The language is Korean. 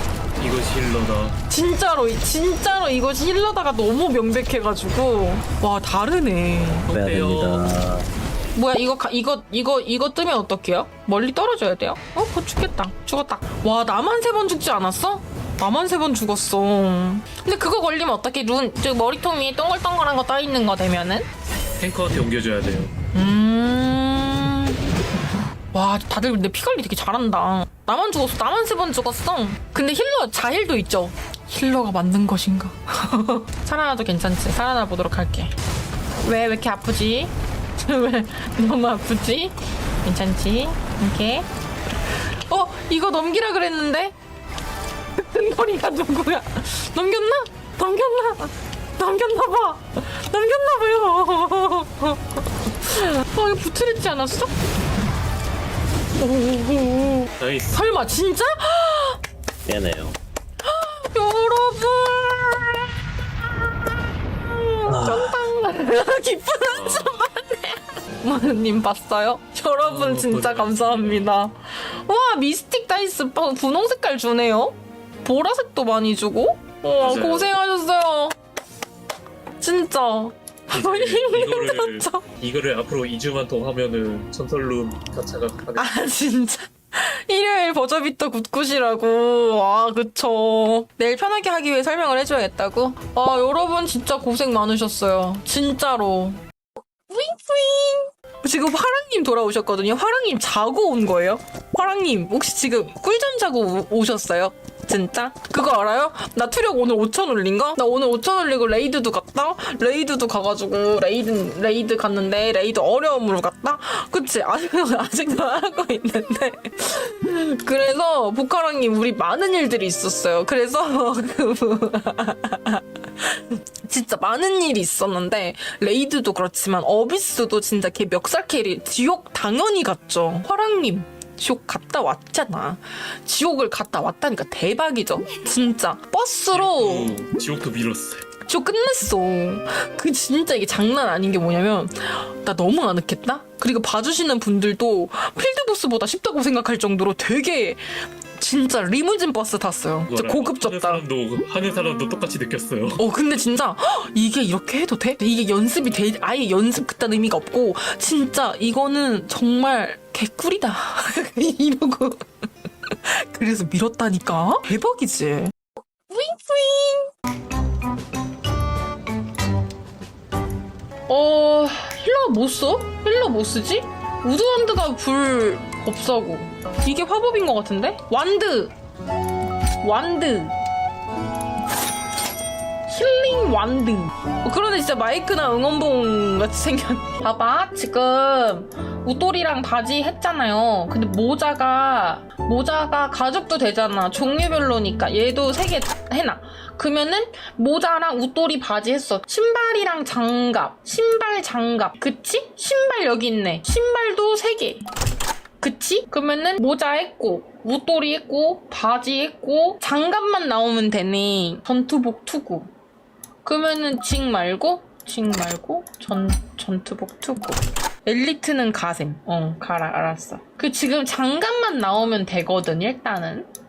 이것이 힐러다. 진짜로 진짜로 이것이 힐러다가 너무 명백해가지고 와 다르네. 빼요. 됩니다. 뭐야 이거 가- 이거 이거 이거 뜨면 어떡해요? 멀리 떨어져야 돼요? 어? 곧 죽겠다. 죽었다. 와 나만 세 번 죽지 않았어? 나만 세 번 죽었어. 근데 그거 걸리면 어떻게 룬, 저 머리통 위에 동글동글한 거 떠 있는 거 되면은? 탱커한테 옮겨줘야 돼요. 음. 와 다들 근데 피 관리 되게 잘한다. 나만 죽었어. 나만 세 번 죽었어. 근데 힐러 자힐도 있죠. 힐러가 만든 것인가? 살아나도 괜찮지. 살아나 보도록 할게. 왜 왜 이렇게 아프지? 왜 너무 아프지? 괜찮지? 이렇게. 어 이거 넘기라 그랬는데. 머리가 누구야? 넘겼나? 넘겼나? 넘겼나 봐. 넘겼나 봐요. 어 이거 붙으랬지 않았어? 오오오. 나이스. 설마 진짜? 깨네요. 여러분 전당 기쁜 한숨만에 님 봤어요? 여러분 어, 진짜. 감사합니다 와 미스틱 다이스 바- 분홍 색깔 주네요 보라색도 많이 주고 와 맞아요. 고생하셨어요 진짜. 이제 이거를 힘들었죠 이거를 앞으로 2주만 더 하면은 전설룸 가차가 가능. 아 진짜. 일요일 버저비터 굿굿이라고. 와 그쵸. 내일 편하게 하기 위해 설명을 해줘야겠다고? 아 여러분 진짜 고생 많으셨어요. 진짜로. 뿌잉뿌잉 지금 화랑님 돌아오셨거든요. 화랑님 자고 온 거예요? 화랑님 혹시 지금 꿀잠 자고 오- 오셨어요? 진짜? 그거 알아요? 나 투력 오늘 5천 올린 거? 나 오늘 5천 올리고 레이드도 갔다? 레이드도 가가지고 레이드 레이드 갔는데 레이드 어려움으로 갔다? 그치? 아직도 아직도 하고 있는데 그래서 보카랑님 우리 많은 일들이 있었어요. 그래서 그 진짜 많은 일이 있었는데 레이드도 그렇지만 어비스도 진짜 걔 멱살 캐리 지옥 당연히 갔죠. 화랑님 지옥 갔다 왔잖아. 지옥을 갔다 왔다니까 대박이죠. 진짜 버스로 음, 지옥도 밀었어요. 지옥 끝냈어. 그 진짜 이게 장난 아닌 게 뭐냐면 나 너무 아늑했다. 그리고 봐주시는 분들도 필드 보스보다 쉽다고 생각할 정도로 되게 진짜 리무진 버스 탔어요. 진짜 하는 고급졌다. 사람도 하는 사람도 똑같이 느꼈어요. 어 근데 진짜 헉, 이게 이렇게 해도 돼? 이게 연습이 돼 아예 연습 그딴 의미가 없고 진짜 이거는 정말 개꿀이다 이러고 그래서 밀었다니까 대박이지 어 힐러 못 써? 힐러 못 쓰지? 우드완드가 불 법사고 이게 화법인 것 같은데? 완드 완드 힐링 완드. 어, 그러네 진짜 마이크나 응원봉 같이 생겼네. 봐봐 지금 웃돌이랑 바지 했잖아요. 근데 모자가 모자가 가죽도 되잖아. 종류별로니까 얘도 세 개 해놔. 그러면은 모자랑 웃돌이 바지 했어. 신발이랑 장갑, 신발 장갑, 그치? 신발 여기 있네. 신발도 세 개. 그치? 그러면은 모자 했고 웃돌이 했고 바지 했고 장갑만 나오면 되네 전투복 투구 그러면은 직 말고 직 말고 전 전투복 투구 엘리트는 가셈 어 가라 알았어 그 지금 장갑만 나오면 되거든 일단은